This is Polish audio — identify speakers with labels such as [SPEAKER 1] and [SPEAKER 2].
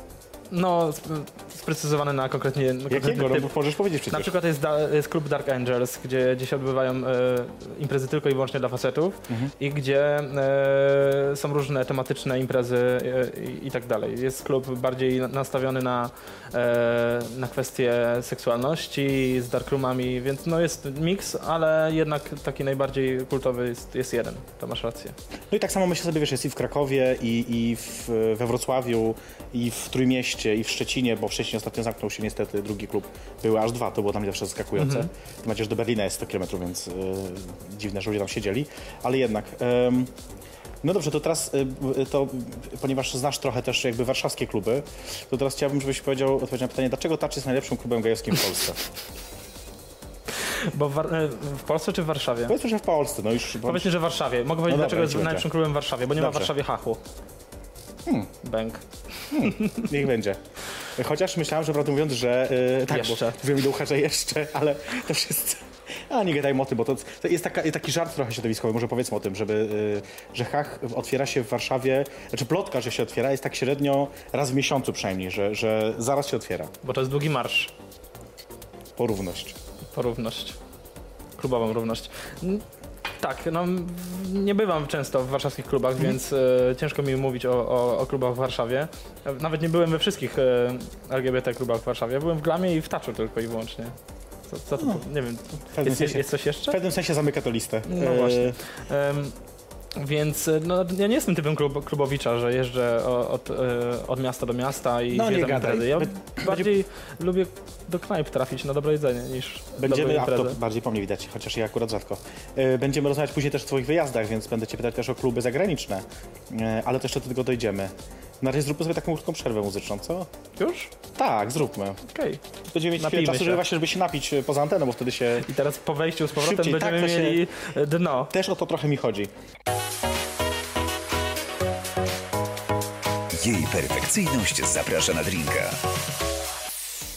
[SPEAKER 1] no, sp- sprecyzowane na konkretnie
[SPEAKER 2] Jakiego?
[SPEAKER 1] konkretny
[SPEAKER 2] No,
[SPEAKER 1] typ.
[SPEAKER 2] bo możesz powiedzieć przecież.
[SPEAKER 1] Na przykład jest, da, jest klub Dark Angels, gdzie, gdzie się odbywają e, imprezy tylko i wyłącznie dla facetów i gdzie e, są różne tematyczne imprezy e, i, i tak dalej. Jest klub bardziej na- nastawiony na, e, na kwestie seksualności z darkroomami, więc no jest miks, ale jednak taki najbardziej kultowy jest, jest jeden, to masz rację.
[SPEAKER 2] No i tak samo myślę sobie, wiesz, jest i w Krakowie, i, i w, we Wrocławiu, i w Trójmieście, i w Szczecinie, bo w Szczecinie ostatnio zamknął się niestety drugi klub. Były aż dwa, to było tam zawsze zaskakujące. Mm Tym bardziej, że do Berlina jest 100 km, więc y, dziwne, że ludzie tam siedzieli. Ale jednak... em, no dobrze, to teraz, y, y, to, y, ponieważ znasz trochę też jakby warszawskie kluby, to teraz chciałbym, żebyś powiedział, odpowiedział na pytanie, dlaczego Touch jest najlepszym klubem gejowskim w Polsce?
[SPEAKER 1] Bo w, War- e, w Polsce czy w Warszawie?
[SPEAKER 2] Powiedzmy, że w Polsce, no już... bo-
[SPEAKER 1] Powiedzmy, że w Warszawie. Mogę powiedzieć,
[SPEAKER 2] dobra,
[SPEAKER 1] dlaczego jest
[SPEAKER 2] niech będzie.
[SPEAKER 1] najlepszym klubem w Warszawie, bo nie ma w
[SPEAKER 2] Dobrze.
[SPEAKER 1] Warszawie hachu. Bęk.
[SPEAKER 2] Niech będzie. Chociaż myślałem, że prawdę mówiąc, że yy, tak,
[SPEAKER 1] Jeszcze.
[SPEAKER 2] bo mówiłem Ilucha, że jeszcze, ale to wszyscy... A nie gadajmy o tym, bo to, to jest taka, taki żart trochę środowiskowy, może powiedzmy o tym, żeby, yy, że Hach otwiera się w Warszawie, znaczy plotka, że się otwiera, jest tak średnio raz w miesiącu przynajmniej, że, że zaraz się otwiera.
[SPEAKER 1] Bo to jest długi marsz.
[SPEAKER 2] Porówność.
[SPEAKER 1] Po równość. Klubową równość. N- Tak, no m- nie bywam często w warszawskich klubach,
[SPEAKER 2] Mhm.
[SPEAKER 1] więc e, ciężko mi mówić o, o, o klubach w Warszawie. Nawet nie byłem we wszystkich e, LGBT klubach w Warszawie. Byłem w Glamie i w Taczu tylko i wyłącznie. Co, co
[SPEAKER 2] No.
[SPEAKER 1] tu, nie wiem,
[SPEAKER 2] pewnym
[SPEAKER 1] jest,
[SPEAKER 2] sensie-
[SPEAKER 1] jest coś
[SPEAKER 2] W
[SPEAKER 1] jeszcze?
[SPEAKER 2] pewnym sensie zamyka to listę.
[SPEAKER 1] No
[SPEAKER 2] Yy,
[SPEAKER 1] właśnie. Em, więc e, no, ja nie jestem typem klub, klubowicza, że jeżdżę o, od, e, od miasta do miasta i
[SPEAKER 2] No, nie
[SPEAKER 1] zwiedzam
[SPEAKER 2] gadaj.
[SPEAKER 1] imprezy. Ja
[SPEAKER 2] Be-
[SPEAKER 1] bardziej lubię do knajp trafić na dobre jedzenie niż na
[SPEAKER 2] Będziemy, a
[SPEAKER 1] dobre
[SPEAKER 2] to
[SPEAKER 1] imprezy.
[SPEAKER 2] bardziej po mnie widać, chociaż ja akurat rzadko. E, Będziemy rozmawiać później też o Twoich wyjazdach, więc będę Cię pytać też o kluby zagraniczne, E, ale też do tego dojdziemy. Na razie zróbmy sobie taką krótką przerwę muzyczną, co?
[SPEAKER 1] Już?
[SPEAKER 2] Tak, zróbmy.
[SPEAKER 1] Okej.
[SPEAKER 2] Będziemy mieć
[SPEAKER 1] Napijmy
[SPEAKER 2] chwilę czasu,
[SPEAKER 1] się.
[SPEAKER 2] żeby właśnie żeby się napić e, poza anteną, bo wtedy się...
[SPEAKER 1] I teraz po wejściu z powrotem
[SPEAKER 2] Szybciej,
[SPEAKER 1] będziemy
[SPEAKER 2] tak, to się-
[SPEAKER 1] mieli e, dno.
[SPEAKER 2] Też o to trochę mi chodzi.
[SPEAKER 3] Jej perfekcyjność zaprasza na drinka.